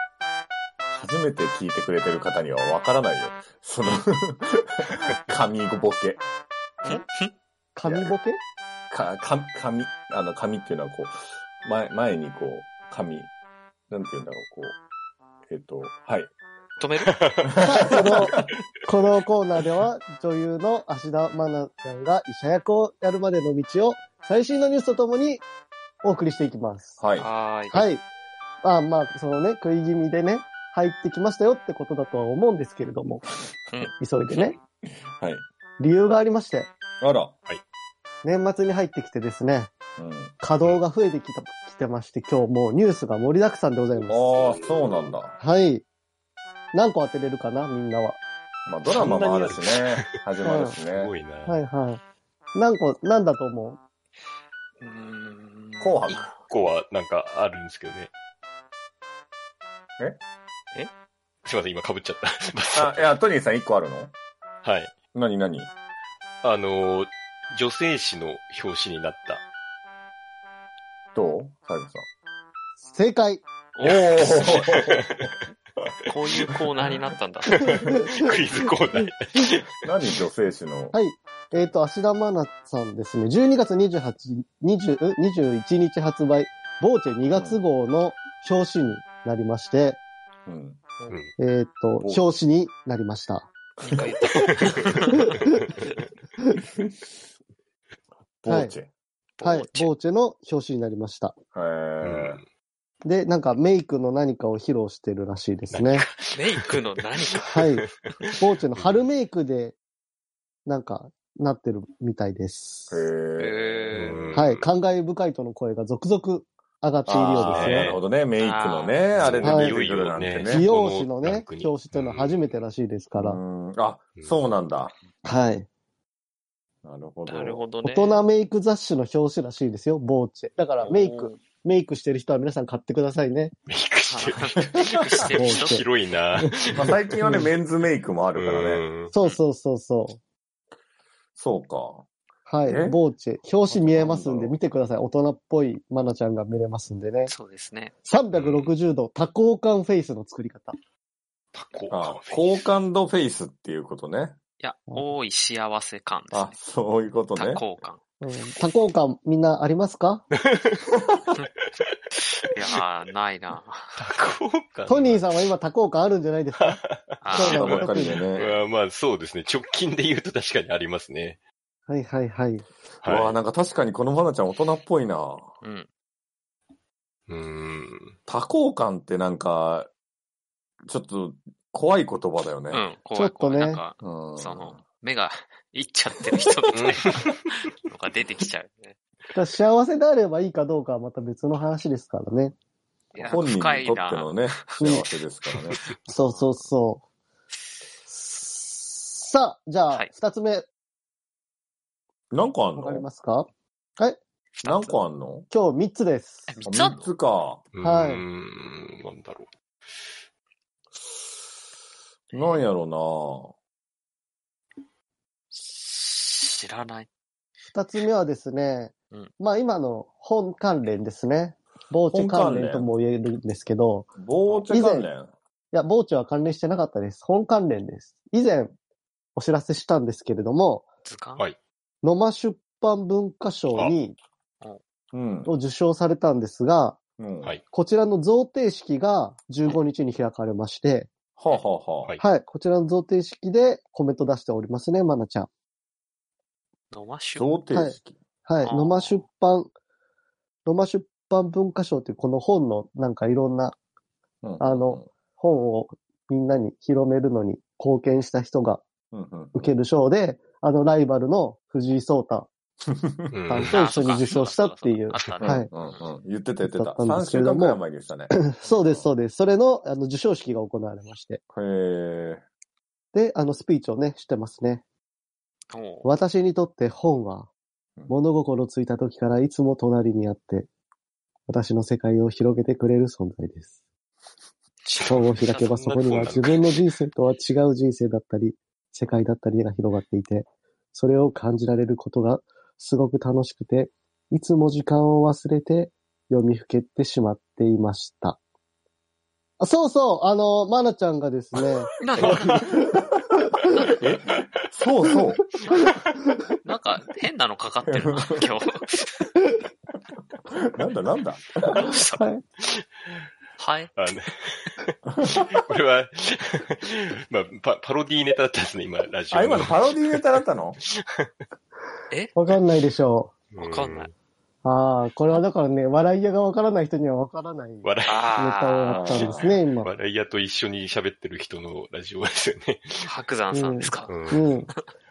初めて聞いてくれてる方にはわからないよ。その、 神ボケ。神ボケか、か、神、あの、神っていうのはこう、前、前にこう、神、なんて言うんだろう、こう、えっと、はい。止めるさあこの、 このコーナーでは、女優の芦田愛菜ちゃんが医者役をやるまでの道を、最新のニュースとともにお送りしていきます。はい。はーい。はい。まあまあ、そのね、食い気味でね、入ってきましたよってことだとは思うんですけれども、急いでね。はい。理由がありまして、あら。年末に入ってきてですね、うん。稼働が増えてきた、きてまして、今日もうニュースが盛りだくさんでございます。ああ、そうなんだ。はい。何個当てれるかな、みんなは。まあ、ドラマもあるしね。始まるしすね。ごいな。はいはい。何個、何だと思ううーん紅白。 1個はなんかあるんですけどね。ええすいません、今被っちゃった。あ、いや、トニーさん1個あるの はい。何何あのー女性誌の表紙になった。どうサイブさん。正解。おーこういうコーナーになった んだ。クイズコーナー。何女性誌の。はいえっ、と、芦田愛菜さんですね、12月28、20、ん21日発売、ボーチェ2月号の表紙になりまして、うん。えっ、と、表紙になりました。二回言った。ボーチェ。はいボー。チェボーチェの表紙になりました。へー うんで、なんかメイクの何かを披露してるらしいですね。メイクの何か。はい。ボーチェの春メイクで、なんか、なってるみたいです。へーえーうんはい。感慨深いとの声が続々上がっているようあでーすなねる。ほどね。メイクのね、あーあれでは出いてくるなんてー美ね。容師のこのラねン、クに表紙というのは初めてらしいですうから。んあ、そうなんだ。はい。なるほど。なるほど大ね。人メイク雑誌の表紙らしいですよ、ボーチェ。だからメイク、メイクしてる人は皆さん買ってくださいね。メイクして る。メイクしてる人。広いな。まあ、最近はね、メンズメイクもあるからね。うんそうそうそうそそうか。う。はえい。ボーチェ。表紙見えますんなんだでろう見てください。大人っぽいマナちゃんが見れますんでね。そうですね。 360度多幸感フェイスの作り方。タコあ好感度フェイスっていうことね。いや、多い幸せ感ですあね、。そういうことね多。幸感。うん多幸感みんなありますかいやー、ないな。タコ感トニーさんは今多幸感あるんじゃないですかあそうそなのうーばっかりでね。うんまあそうですね。直近で言うと確かにありますね。はいはいはい。うわあはなんか確かにこのまなちゃん大人っぽいな。うん。い。 うん。多幸感ってなんか、ちょっと怖い言葉だよねう。ん、ちょ怖っいと怖ねい。なんか、うん。その、目がいっちゃってる人みたいなのが出てきちゃうね。だから幸せであればいいかどうかはまた別の話ですからね。いや本人にと深っいてな。のね、幸せですから ね。そうそうそう。さあ、じゃあはい、二つ目、わ何個あんかりのますか、何個あんの今日三つです。三つあんの三つか。はいうん。なんだろなんやろ知らない。二つ目はですね、うんまあ今の本関連ですね。傍聴関連とも言えるんですけど、うな。防チェ関連。いや、傍聴は関連してなかったです。本関連です。以前、お知らせしたんですけれども、図鑑はい野間出版文化賞に、うん。を受賞されたんですが、うん。はいこちらの贈呈式が15日に開かれまして、はあはあはあはいはい、こちらの贈呈式でコメント出しておりますね、まなちゃん。野間修贈呈式。はい、あー野間出版、野間出版文化賞というこの本のなんかいろんなうんあの、本をみんなに広めるのに貢献した人がうんうん受ける賞で、あのライバルの藤井聡太 う。うさんんと一緒に受賞したっていうあ。そううかんそうかはいうんあったね。うん。言ってた言ってだたっ。たんで3すけ週れど間もくらい前に言ってたね。そうです、そうです。それのあの授賞式が行われまして。へえ。で、あのスピーチをね、してますね。おう私にとって本は、物心ついた時からいつも隣にあって、私の世界を広げてくれる存在です。本を開けばそこには自分の人生とは違う人生だったり、世界だったりが広がっていて、それを感じられることがすごく楽しくて、いつも時間を忘れて読みふけてしまっていました。あそうそう、あの、まなちゃん がですね、なんか、そうそう。なんか変なのかかってるな、今日。なんだなんだ。どうしたはいはい。あの これは、 まあパ、パロディーネタだったんですね、今、ラジオあ、今のパロディネタだったのわかんないでしょわかんなうい。う。ああ、これはだからね、笑い屋がわからない人にはわからないネ笑タをやあったんであ、すね、今い、。笑い屋と一緒に喋ってる人のラジオですよね。白山さんですか。うんう笑ん。